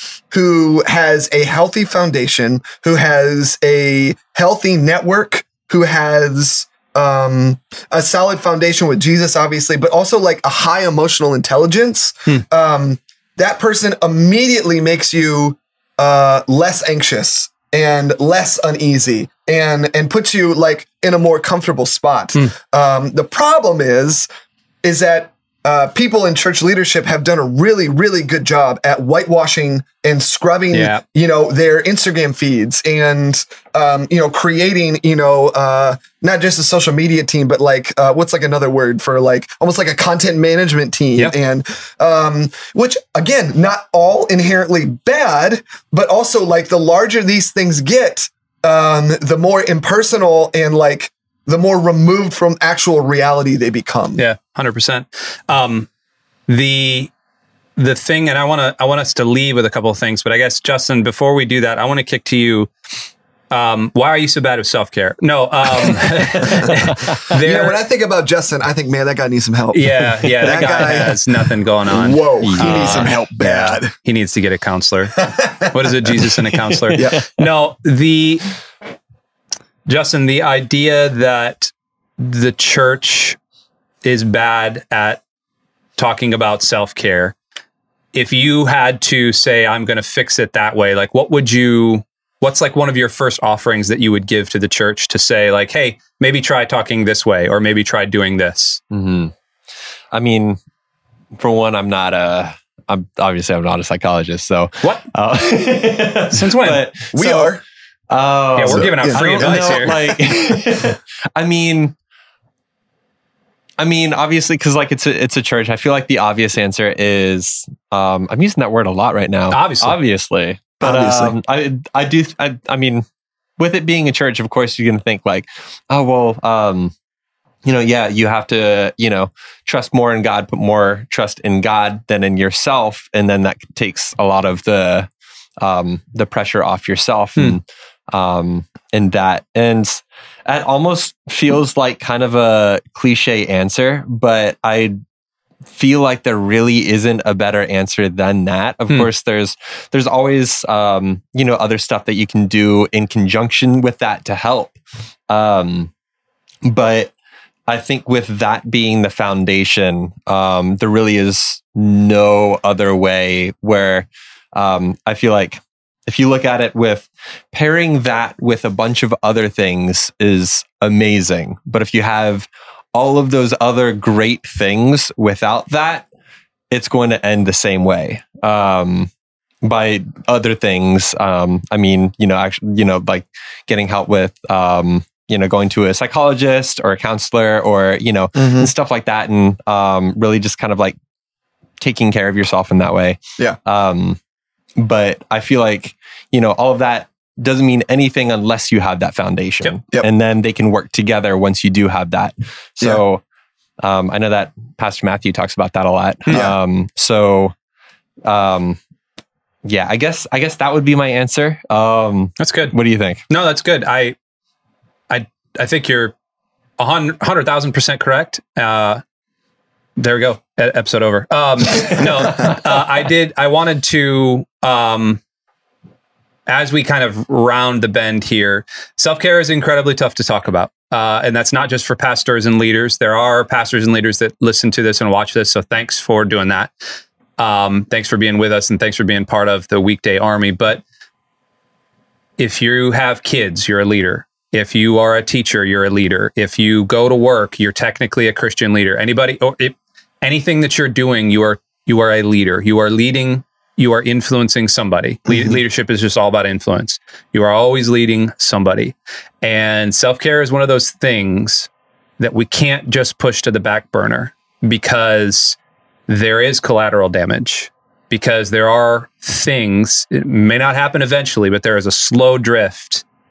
who has a healthy foundation who has a healthy network who has um, a solid foundation with jesus obviously but also like a high emotional intelligence. Um, that person immediately makes you uh, less anxious and less uneasy and and puts you like in a more comfortable spot. Um, the problem is is that uh, people in church leadership have done a really really good job at whitewashing and scrubbing Yeah. you know their Instagram feeds and um, you know creating you know uh, not just a social media team but like uh, what's like another word for like almost like a content management team Yep. and um, which again not all inherently bad but also like the larger these things get um, the more impersonal and like the more removed from actual reality they become Yeah, hundred percent. Um, the the thing, and I want to I want us to leave with a couple of things, but I guess Justin, before we do that, I want to kick to you. Um, why are you so bad with self care? No, um, know, when I think about Justin, I think, man, that guy needs some help. yeah, yeah, that, That guy, guy- has nothing going on. Whoa, he Uh, needs some help bad. He needs to get a counselor. what is it, Jesus and a counselor? Yeah. No, the Justin, the idea that the church is bad at talking about self care. If you had to say, I'm going to fix it that way, like what would you, what's like one of your first offerings that you would give to the church to say, like, hey, maybe try talking this way or maybe try doing this? hmm I mean, for one, I'm not a. I'm obviously I'm not a psychologist, so. What? Uh, Since when? But, We so- are. Oh, Yeah, we're So, giving out yeah. free advice know, here. Like, I mean, I mean, obviously, because like it's a it's a church. I feel like the obvious answer is um, I'm using that word a lot right now. Obviously. obviously, but Obviously. um, I I do I, I mean, with it being a church, of course, you're gonna think like, oh well, um, you know, yeah, you have to you know trust more in God, put more trust in God than in yourself, and then that takes a lot of the um, the pressure off yourself Hmm. and um, and that and it almost feels like kind of a cliche answer, but I feel like there really isn't a better answer than that. Of Hmm. course, there's there's always um, you know other stuff that you can do in conjunction with that to help. Um, but I think with that being the foundation, um, there really is no other way where um, I feel like if you look at it with pairing that with a bunch of other things is amazing. But if you have all of those other great things without that, it's going to end the same way. Um, by other things, um, I mean, you know, actually, you know, like getting help with, um, you know, going to a psychologist or a counselor or, you know, Mhm. and stuff like that. And um, really just kind of like taking care of yourself in that way. Yeah. Um, but I feel like, you know, all of that doesn't mean anything unless you have that foundation. Yep. Yep. And then they can work together once you do have that. So um, I know that Pastor Matthew talks about that a lot. Yeah. Um, so um, yeah, I guess I guess that would be my answer. Um, That's good. what do you think? No, that's good. I, I, I think you're a hundred thousand percent correct. Uh, there we go. E- episode over. Um, no, uh, I did. I wanted to, um, as we kind of round the bend here, self care is incredibly tough to talk about. Uh, and that's not just for pastors and leaders. There are pastors and leaders that listen to this and watch this. So thanks for doing that. Um, thanks for being with us and thanks for being part of the weekday army. But if you have kids, you're a leader. If you are a teacher, you're a leader. If you go to work, you're technically a Christian leader. Anybody or if, anything that you're doing, you are you are a leader. You are leading. You are influencing somebody. Le- Mhm. Leadership is just all about influence. You are always leading somebody, and self care is one of those things that we can't just push to the back burner because there is collateral damage because there are things it may not happen eventually but there is a slow drift